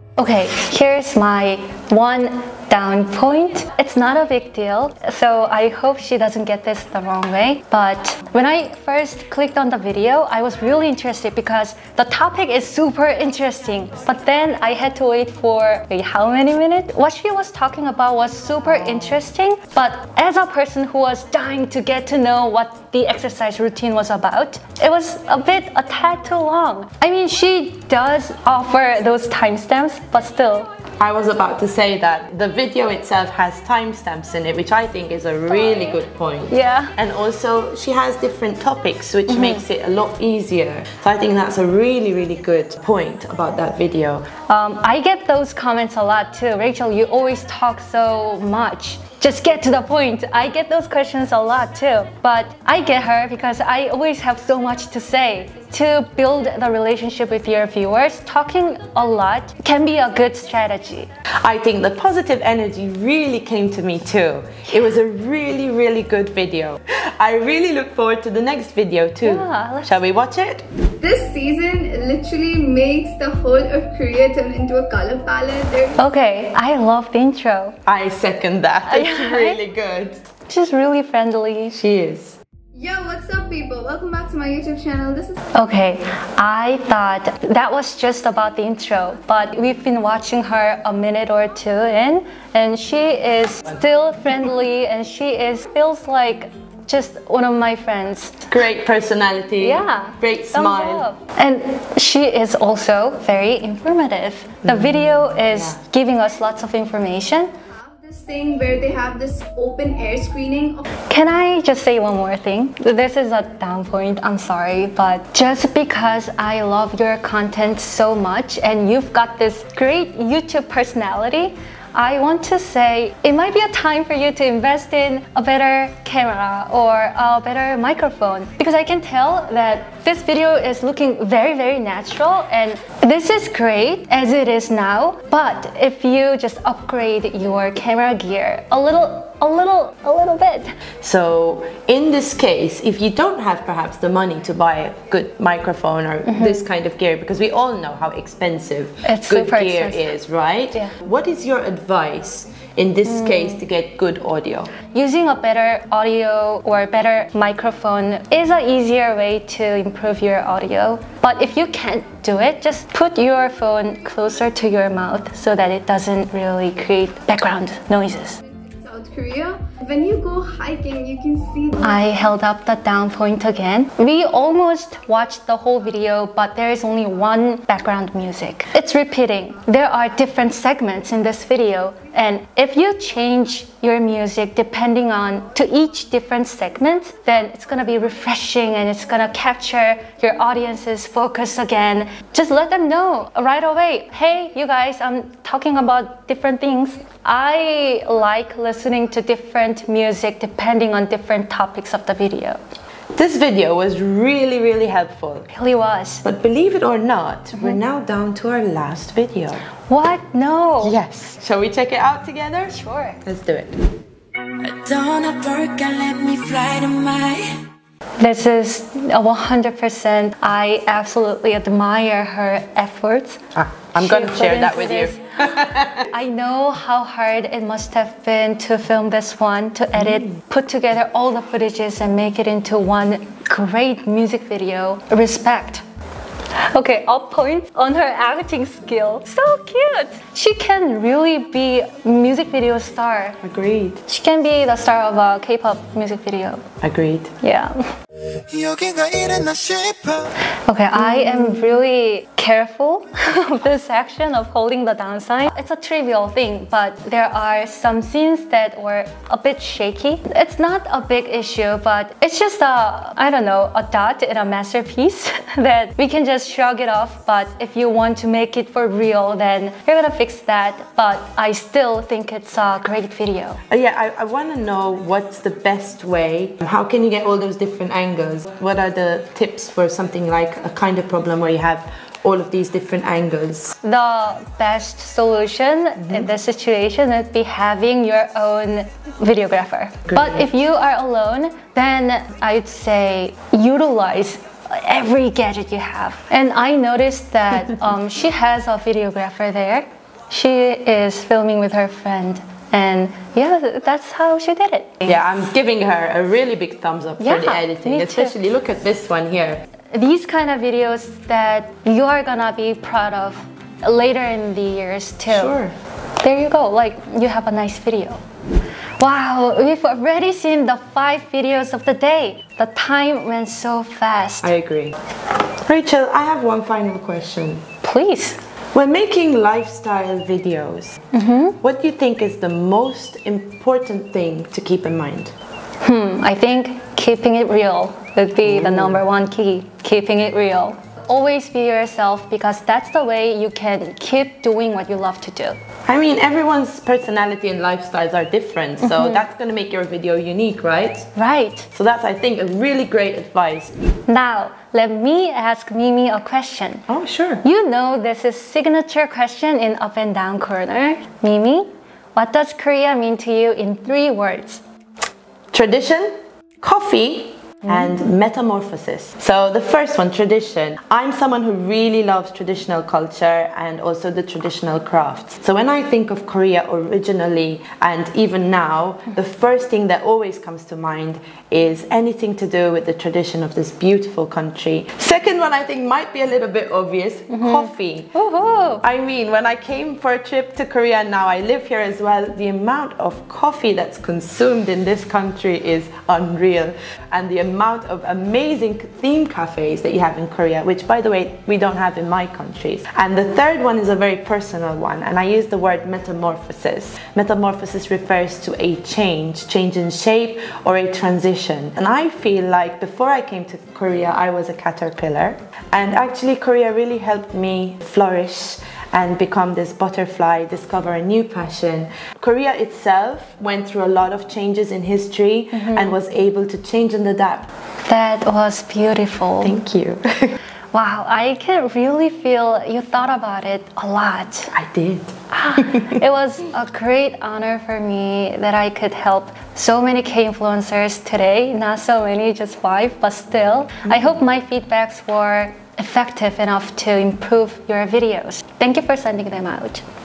Okay, here's my one down point. It's not a big deal, so I hope she doesn't get this the wrong way. But when I first clicked on the video, I was really interested because the topic is super interesting. But then I had to wait for wait, how many minutes? What she was talking about was super interesting, but as a person who was dying to get to know what the exercise routine was about, it was a bit a tad too long. I mean, she does offer those timestamps, but still, I was about to say that the video itself has timestamps in it, which I think is a really good point. Yeah. And also, she has different topics, which makes it a lot easier. So I think that's a really, really good point about that video. Um, I get those comments a lot too. Rachel, you always talk so much. Just get to the point. I get those questions a lot too. But I get her because I always have so much to say. To build the relationship with your viewers, talking a lot can be a good strategy. I think the positive energy really came to me too. It was a really, really good video. I really look forward to the next video too. Yeah, Shall we watch it? This season literally makes the whole of Korea turn into a color palette. There's Okay, I love the intro. I second that. It's really good. She's really friendly. She is. Yo, what's up people? Welcome back to my YouTube channel. This is Okay, I thought that was just about the intro, but we've been watching her a minute or two in, and she is still friendly, and she is feels like just one of my friends. Great personality. Yeah, Great smile. And she is also very informative. The mm-hmm. video is Yeah. giving us lots of information. have this thing where they have this open air screening of Can I just say one more thing? This is a down point, I'm sorry, but just because I love your content so much and you've got this great YouTube personality, I want to say it might be a time for you to invest in a better camera or a better microphone because I can tell that this video is looking very, very natural and this is great as it is now. But if you just upgrade your camera gear a little, a little, a little bit, So in this case, if you don't have perhaps the money to buy a good microphone or this kind of gear, because we all know how expensive. It's good gear expensive. is, right? Yeah. What is your advice in this Mm. case to get good audio? using a better audio or better microphone is an easier way to improve your audio. But if you can't do it, just put your phone closer to your mouth so that it doesn't really create background noises. Korea. When you go hiking, you can see I held up the down point again. We almost watched the whole video, but there is only one background music. It's repeating. There are different segments in this video, and if you change your music depending on to each different segment, then it's gonna be refreshing and it's gonna capture your audience's focus again. Just let them know right away. Hey, you guys, I'm talking about different things. I like listening to different music depending on different topics of the video. This video was really, really helpful. Really was. But believe it or not, Mm-hmm. we're now down to our last video. What? No. Yes. Shall we check it out together? Sure. Let's do it. Don't work and let me fly to my This is a 100%. I absolutely admire her efforts. Ah, I'm She gonna share that with you. I know how hard it must have been to film this one, to edit, mm. put together all the footages and make it into one great music video. Respect. Okay, up point on her acting skill. So cute! She can really be music video star. Agreed. She can be the star of a K-pop music video. Agreed. Yeah. Okay, I am really careful of this section of holding the down sign. It's a trivial thing, but there are some scenes that were a bit shaky. It's not a big issue, but it's just a, I don't know, a dot in a masterpiece that we can just shrug it off. But if you want to make it for real, then you're gonna fix that. But I still think it's a great video. Uh, yeah, I, I want to know what's the best way. How can you get all those different angles? What are the tips for something like a kind of problem where you have all of these different angles? The best solution in this situation would be having your own videographer. But if you are alone, then I'd say utilize every gadget you have. And I noticed that um, she has a videographer there. She is filming with her friend. And yeah, that's how she did it. Yeah, I'm giving her a really big thumbs up Yeah, for the editing. me too. Especially look at this one here. These kind of videos that you are gonna be proud of later in the years too. Sure. There you go, like you have a nice video. Wow, we've already seen the five videos of the day. The time went so fast. I agree. Rachel, I have one final question. Please. When making lifestyle videos, Mm-hmm. what do you think is the most important thing to keep in mind? Hmm, I think keeping it real would be the number one key. Keeping it real. Always be yourself because that's the way you can keep doing what you love to do. I mean, everyone's personality and lifestyles are different, so Mm-hmm. that's gonna make your video unique, right? Right. So that's, I think, a really great advice. Now, let me ask Mimi a question. Oh, sure. You know this is signature question in Up and Down Corner. Mimi, what does Korea mean to you in three words? Tradition, coffee, and mm. metamorphosis. So the first one, tradition. I'm someone who really loves traditional culture and also the traditional crafts. So when I think of Korea originally and even now, the first thing that always comes to mind is anything to do with the tradition of this beautiful country. Second one I think might be a little bit obvious, mm-hmm. coffee. I mean, when I came for a trip to Korea and now I live here as well, the amount of coffee that's consumed in this country is unreal. And the amount of amazing theme cafes that you have in Korea, which by the way, we don't have in my countries. And the third one is a very personal one, and I use the word metamorphosis. Metamorphosis refers to a change, change in shape or a transition. And I feel like before I came to Korea, I was a caterpillar. And actually, Korea really helped me flourish and become this butterfly, discover a new passion. Korea itself went through a lot of changes in history mm-hmm. and was able to change and adapt. That was beautiful. Thank you. Wow, I can really feel you thought about it a lot. I did. it was a great honor for me that I could help so many K influencers today. Not so many, just five, but still. I mm-hmm. hope my feedbacks were effective enough to improve your videos. Thank you for sending them out.